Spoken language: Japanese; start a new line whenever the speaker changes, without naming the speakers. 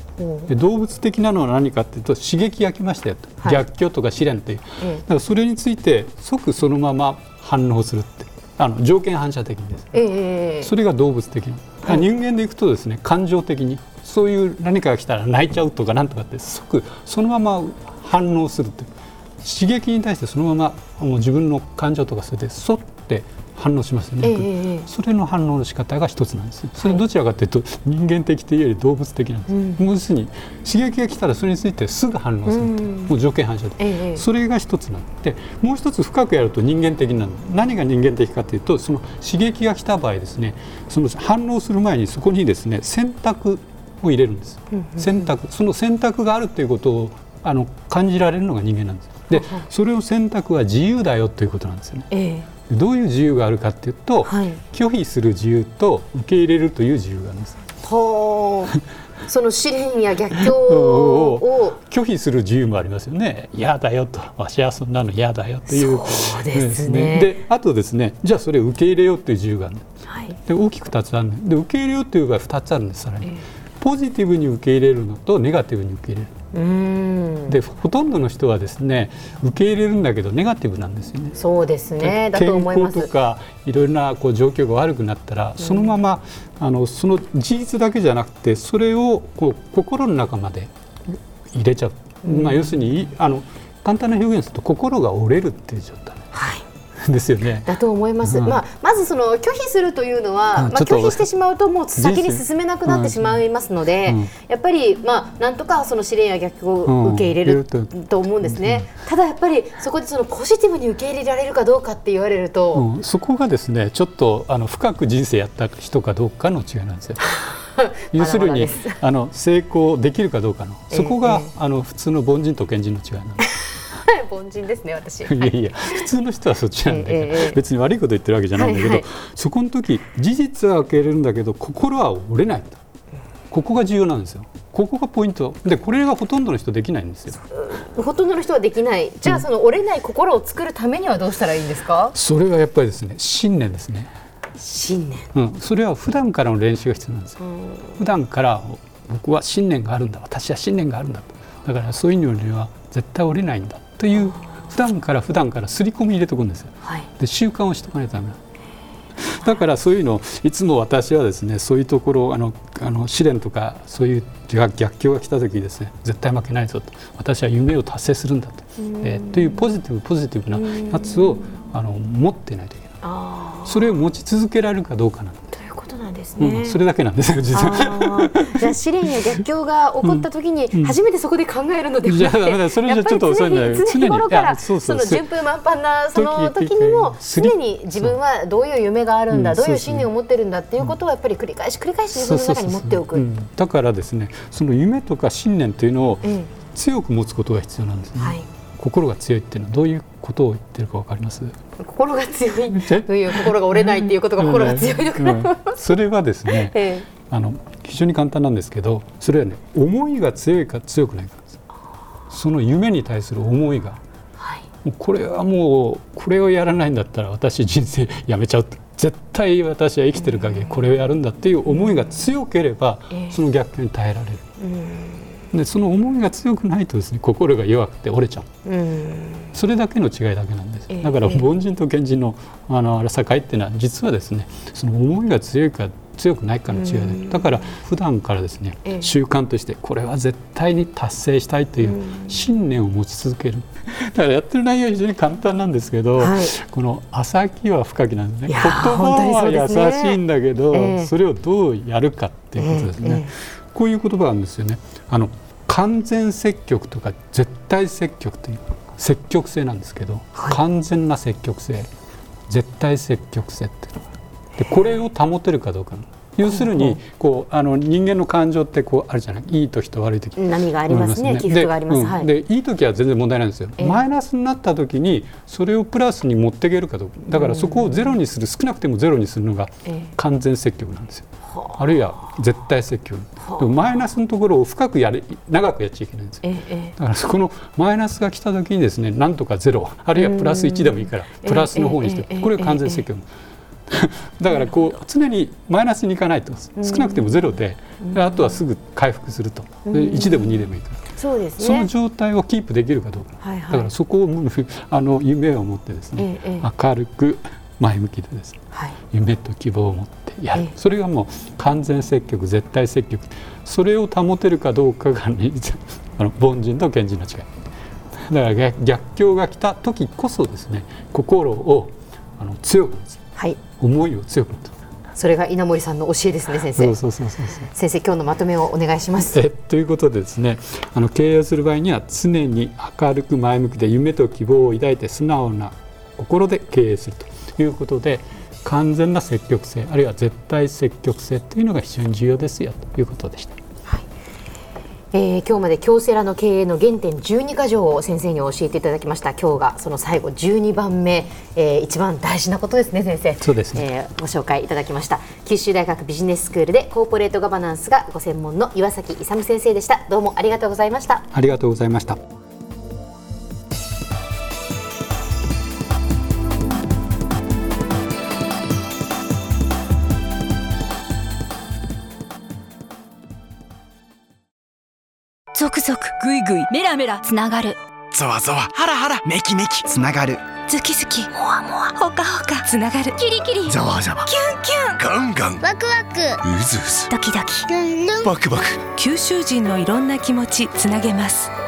で動物的なのは何かというと刺激が来ましたよと、はい、逆境とか試練という、だからそれについて即そのまま反応するってあの条件反射的にです、ね、えー、それが動物的な、はい、人間でいくとですね感情的にそういう何かが来たら泣いちゃうとかなんとかって即そのまま反応するという。刺激に対してそのままもう自分の感情とかそれでそって反応しますよね、えー、それの反応の仕方が一つなんです。それどちらかというと人間的というより動物的なんです、はい、もう要するに刺激が来たらそれについてすぐ反応する、うん、もう条件反射で、えー、それが一つなんでもう一つ深くやると人間的なの何が人間的かというとその刺激が来た場合ですねその反応する前にそこにですね選択を入れるんです、うんうん、選択その選択があるということをあの感じられるのが人間なんですでそれを選択は自由だよということなんですよね。えーどういう自由があるかっていうと、はい、拒否する自由と受け入れるという自由があるんです。
ほその試練や逆境を
拒否する自由もありますよね。嫌だよと、わしはそんなの嫌だよという。
そうですね。
で、あとですね、じゃあそれを受け入れようという自由がある。はい、で大きく2つあるで受け入れようという場合2つあるんですさらに、えー、ポジティブに受け入れるのとネガティブに受け入れる。でほとんどの人はですね受け入れるんだけどネガティブなんですよね。
そうですね。だと思います。
とかいろいろなこう状況が悪くなったら、そのままあのその事実だけじゃなくてそれをこう心の中まで入れちゃう、うん、まあ、要するにあの簡単な表現すると心が折れるっていう状態。
はい
ですよね。
だと思います。うん、まあまずその拒否するというのは、うん、まあ拒否してしまうともう先に進めなくなってしまいますので、うん、やっぱりまあなんとかその試練や逆境を受け入れると思うんですね。ただやっぱりそこでそのポジティブに受け入れられるかどうかって言われると、
そこがですねちょっとあの深く人生やった人かどうかの違いなんですよ。要するにあの成功できるかどうかの。そこが、えー、あの普通の凡人と賢人の違いなんです。
凡人ですね私。い
やいや普通の人はそっちなんだけど、えー、別に悪いこと言ってるわけじゃないんだけど、はいはい、そこの時事実は受け入れるんだけど心は折れないここが重要なんですよ。ここがポイントでこれがほとんどの人できないんですよ。
ほとんどの人はできない。じゃあその折れない心を作るためにはどうしたらいいんですか？
それはやっぱりですね信念ですね。
信念。
うん、それは普段からの練習が必要なんですよ。普段から僕は信念があるんだ。私は信念があるんだ。だからそういうのには絶対折れないんだ。という普段から普段から刷り込み入れておくんですよ。はい、で習慣をしておかないとダメなだからそういうのをいつも私はですねそういうところあのあの試練とかそういう逆境が来た時にですね絶対負けないぞと。私は夢を達成するんだと、えー、というポジティブポジティブなやつをあの持ってないといけない。それを持ち続けられるかどうかなの
なんですね、
うん、それだけなんですよ実は。
じゃあ試練や逆境が起こった時に初めてそこで考えるのではなくて、
うん、それじゃちょっと遅いんだよ。
常日頃からその順風満帆なその時にも常に自分はどういう夢があるんだどういう信念を持ってるんだっていうことをやっぱり繰り返し繰り返し自分の中に持っておく。
だからですねその夢とか信念というのを強く持つことが必要なんですね、はい心が強いっていうのはどういうことを言ってるかわかります？
心が強い。という心が折れないっていうことが 心が強いのかな、うん、
それはですね、ええ、あの非常に簡単なんですけどそれはね思いが強いか強くないか。ですその夢に対する思いが、はい、これはもうこれをやらないんだったら私人生やめちゃう。絶対私は生きてる限りこれをやるんだっていう思いが強ければ、その逆境に耐えられる。でその思いが強くないとですね心が弱くて折れちゃう、うん、それだけの違いだけなんです、だから凡人と賢人のあの境っていうのは実はですねその思いが強いか強くないかの違いで、うん、だから普段からですね、習慣としてこれは絶対に達成したいという信念を持ち続ける、だからやってる内容は非常に簡単なんですけど、はい、この浅きは深きなんですね。言葉は優しいんだけどそ、ね,、それをどうやるかっていうことですね、こういう言葉なんですよね。あの完全積極とか絶対積極という積極性なんですけど、はい、完全な積極性絶対積極性って。いうのがでこれを保てるかどうか要するにこうあの人間の感情ってこうあるじゃない？いい時と悪い時。
波がありますね？起伏があります、はい、
でいい時は全然問題ないんですよ、えー、マイナスになった時にそれをプラスに持っていけるかどうか。だからそこをゼロにする少なくてもゼロにするのが完全積極なんですよ、あ。るいは絶対積極。でもマイナスのところを深くやれ長くやっちゃいけないんですよ、だからそこのマイナスが来た時にですねなんとかゼロ。あるいはプラス1でもいいからプラスの方にしてこれが完全積極 だからこう常にマイナスにいかないと。少なくてもゼロであとはすぐ回復すると。1でも2でもいいから
そうです、
ね、その状態をキープできるかどうか、はいはい、だからそこをあの夢を持ってですね、ええ、明るく前向きでですね、はい、夢と希望を持ってやる、それがもう完全積極絶対積極それを保てるかどうかが、ね、あの凡人と賢人の違い。だから逆境が来た時こそですね心をあの強く、はい、思いを強く持って
それが稲森さんの教えですね先生。そうそうそうそう先生今日のまとめをお願いします。
えということでですねあの経営をする場合には常に明るく前向きで夢と希望を抱いて素直な心で経営するということで完全な積極性あるいは絶対積極性というのが非常に重要ですよということでした。はい
えー、今日まで京セラの経営の原点12か条を先生に教えていただきました。今日がその最後12番目、えー、一番大事なことですね先生。
そうです
ね、えー、ご紹介いただきました。九州大学ビジネススクールでコーポレートガバナンスがご専門の岩崎勇先生でした。どうもありがとうございました。
ありがとうございました
ゾクゾクグイグイメラメラつながる。
ゾワゾワ。ハラハラ。メキメキ。つながる。
ズキズキ。モワモワホカホカつながる。キリキリ。
ザワザワ。
キュンキュン。
ガンガン。
ワクワク。
ウズウズ
ドキドキ。
ルンルン。バクバク。
九州人のいろんな気持ちつなげます。